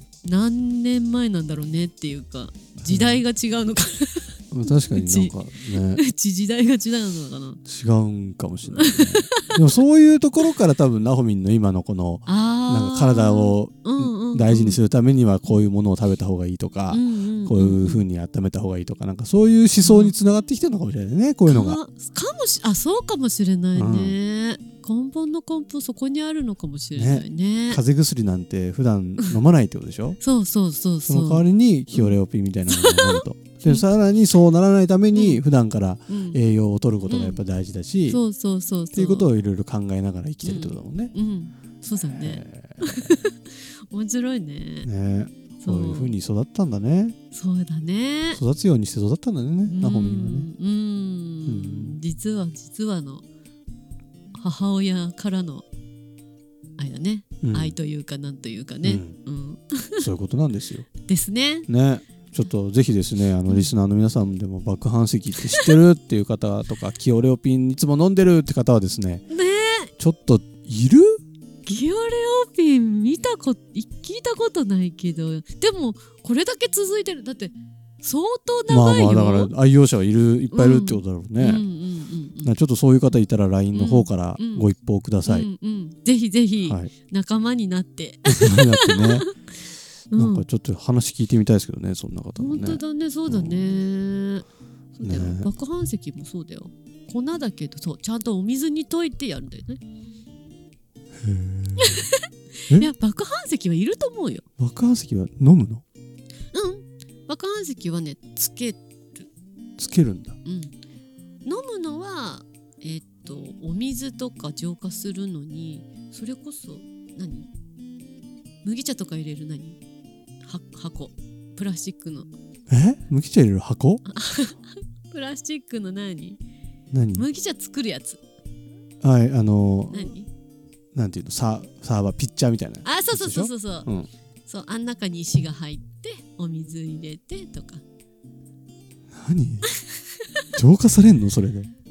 何年前なんだろうねっていうか時代が違うのかまあ確かになんかねな うち時代が違うのかな違うんかもしれないね、でもそういうところから多分ナホミンの今のこのあーなんか体をうんうんうん大事にするためにはこういうものを食べた方がいいとか、んんこういう風に温めた方がいいとかなんかそういう思想につながってきてるのかもしれないねこういうのが。かかもしあそうかもしれないね、根本の根本そこにあるのかもしれないね風邪薬なんて普段飲まないってことでしょそうそうそ うそそうの代わりにヒオレオピンみたいなものを 飲むと。でさらにそうならないために普段からうん栄養を取ることがやっぱ大事だし、っそうそうそうそうていうことをいろいろ考えながら生きてるってことだもんね。うんそうだね 面白いねねそそうういう風に育ったんだねそうだね育つようにして育ったんだねナホミンはね。うんうん実は実はの母親からの愛だね、うん愛というかなんというかね、うんそういうことなんですよ。ですねね。ちょっとぜひですねあのリスナーの皆さんでも爆飯石って知ってるっていう方とかキオレオピンいつも飲んでるって方はですねねちょっといるギオレオピン見たこ聞いたことないけどでもこれだけ続いてるだって相当まあ長いよまあだから愛用者はいるいっぱいいるってことだろうね。うんうんうんなちょっとそういう方いたら LINE の方からうんうんご一報ください。うんうん、ぜひぜひはい。仲間になって、 だってね、 うんなんかちょっと話聞いてみたいですけどね、そんな方も本ね。当だねそうだね、そうだよ、ね爆飯石もそうだよ粉だけどそうちゃんとお水に溶いてやるんだよねへーえいや爆飯石はいると思うよ爆破石は飲むの？うん爆飯石はねつけつけるんだ。うん、飲むのはえっとお水とか浄化するのにそれこそ何麦茶とか入れる何は箱プラスチックのえ？麦茶入れる箱？プラスチックの何何？麦茶作るやつはいあの何なんていうのサーサーバーピッチャーみたいな。あそうそうそうそうそう、うんそうあん中に石が入ってお水入れてとか何？浄化されんのそれで？